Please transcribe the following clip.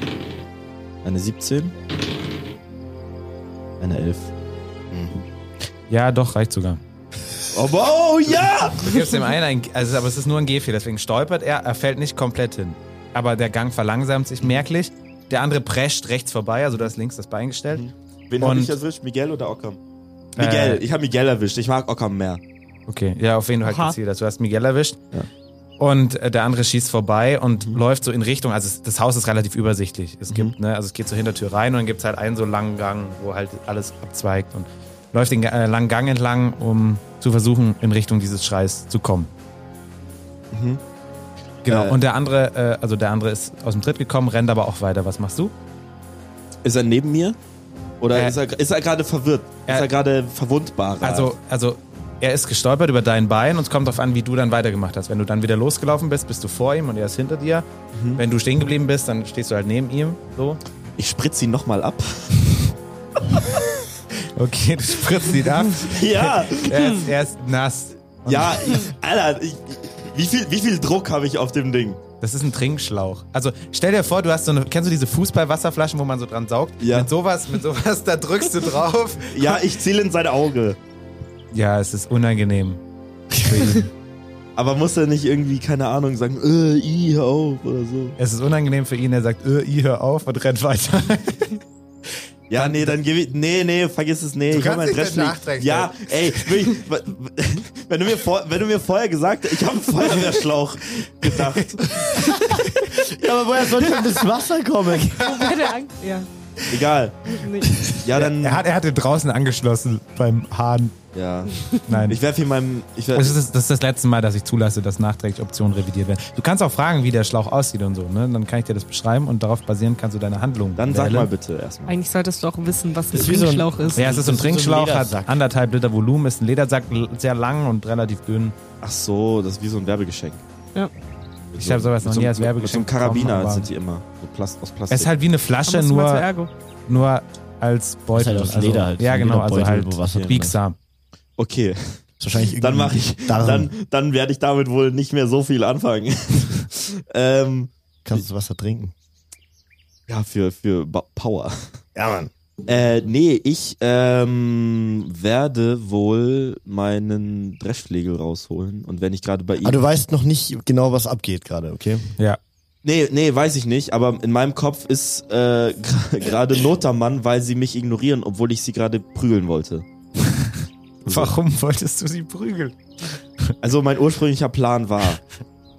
Eine 17. Eine 11. Ja, doch, reicht sogar. Oh, wow, ja! Du gibst dem einen ein, also, aber es ist nur ein Gehfehler, deswegen stolpert er, er fällt nicht komplett hin. Aber der Gang verlangsamt sich merklich. Der andere prescht rechts vorbei, also da ist links das Bein gestellt. Wen Und- habe ich erwischt? Miguel oder Ockham? Miguel. Äh, ich habe Miguel erwischt. Ich mag Ockham mehr. okay, ja, auf wen du halt Aha. gezielt hast. Du hast Miguel erwischt. Ja. Mhm. Und äh, der andere schießt vorbei und läuft so in Richtung, also es, das Haus ist relativ übersichtlich. Es gibt, ne, also es geht zur Hintertür rein und dann gibt's halt einen so langen Gang, wo halt alles abzweigt und läuft den äh, langen Gang entlang, um zu versuchen, in Richtung dieses Schreis zu kommen. Genau. Mhm. Äh, und der andere, äh, also der andere ist aus dem Tritt gekommen, rennt aber auch weiter. Was machst du? Ist er neben mir? Oder Äh, ist er, ist er gerade verwirrt? äh, ist er gerade verwundbarer? Also, also er ist gestolpert über dein Bein und es kommt darauf an, wie du dann weitergemacht hast. Wenn du dann wieder losgelaufen bist, bist du vor ihm und er ist hinter dir. Wenn du stehen geblieben bist, dann stehst du halt neben ihm. So. ich spritze ihn nochmal ab. Okay, du spritzt ihn ab. ja! Er ist, er ist nass. Und Ja, ich, Alter, ich, wie, viel, wie viel Druck habe ich auf dem Ding? Das ist ein Trinkschlauch. Also stell dir vor, du hast so eine, kennst du diese Fußballwasserflaschen, wo man so dran saugt? Ja. Mit sowas, mit sowas, da drückst du drauf. Ja, ich ziele in sein Auge. Ja, es ist unangenehm. Für ihn. Aber muss er nicht irgendwie, keine Ahnung, sagen, äh, i, hör auf oder so? Es ist unangenehm für ihn, er sagt, äh, ich hör auf und rennt weiter. Ja, nee, dann gebe ich. Nee, nee, vergiss es, nee. ich kannst hab meinen nicht Dress mehr nicht. nachträglich. Ja, ey, wirklich, wa- wenn du mir, vor, wenn du mir vorher gesagt hättest, ich habe einen Feuerwehrschlauch gedacht. Ja, aber woher soll denn das Wasser kommen? Keine Angst. Ja. Egal. Ja, dann. er, hat, er hat den draußen angeschlossen beim Hahn. Ja. Nein. Ich werfe ihm meinem. Ich das, werf, ist das, das ist das letzte Mal, dass ich zulasse, dass nachträglich Optionen revidiert werden. Du kannst auch fragen, wie der Schlauch aussieht und so, ne? Dann kann ich dir das beschreiben und darauf basierend kannst du deine Handlung. dann sag wählen. mal bitte erstmal. Eigentlich solltest du auch wissen, was ein Ist wie so ein- Trinkschlauch ist. Ja, es ist so Das ein ist so ein Trinkschlauch, hat Ledersack. anderthalb Liter Volumen, ist ein Ledersack, l- sehr lang und relativ dünn. Ach so, das ist wie so ein Werbegeschenk. Ja. Mit Ich so- hab sowas mit noch so nie einem- als Werbegeschenk Mit so einem Karabiner bekommen, aber- sind die immer. So Plast aus Plastik. Es ist halt wie eine Flasche, Kommst du mal zu nur, Ergo? nur als Ist Beutel. halt aus Leder halt. also, ja, Ein genau, also Lederbeutel, halt wo Wasser drin ist. biegsam. okay, Ist wahrscheinlich dann irgendwie mache ich. Oh. Darm. Dann, dann werde ich damit wohl nicht mehr so viel anfangen. ähm, Kannst du Wasser trinken? ja, für, für Ba- Power. Ja, Mann. Äh, nee, ich ähm, werde wohl meinen Dreschflegel rausholen. Und wenn ich gerade bei ihm. Ah, Aber Ah, du weißt noch nicht genau, was abgeht gerade, okay? Ja. nee, nee, weiß ich nicht, aber in meinem Kopf ist äh, gra- gerade Notermann, weil sie mich ignorieren, obwohl ich sie gerade prügeln wollte. Warum wolltest du sie prügeln? Also mein ursprünglicher Plan war,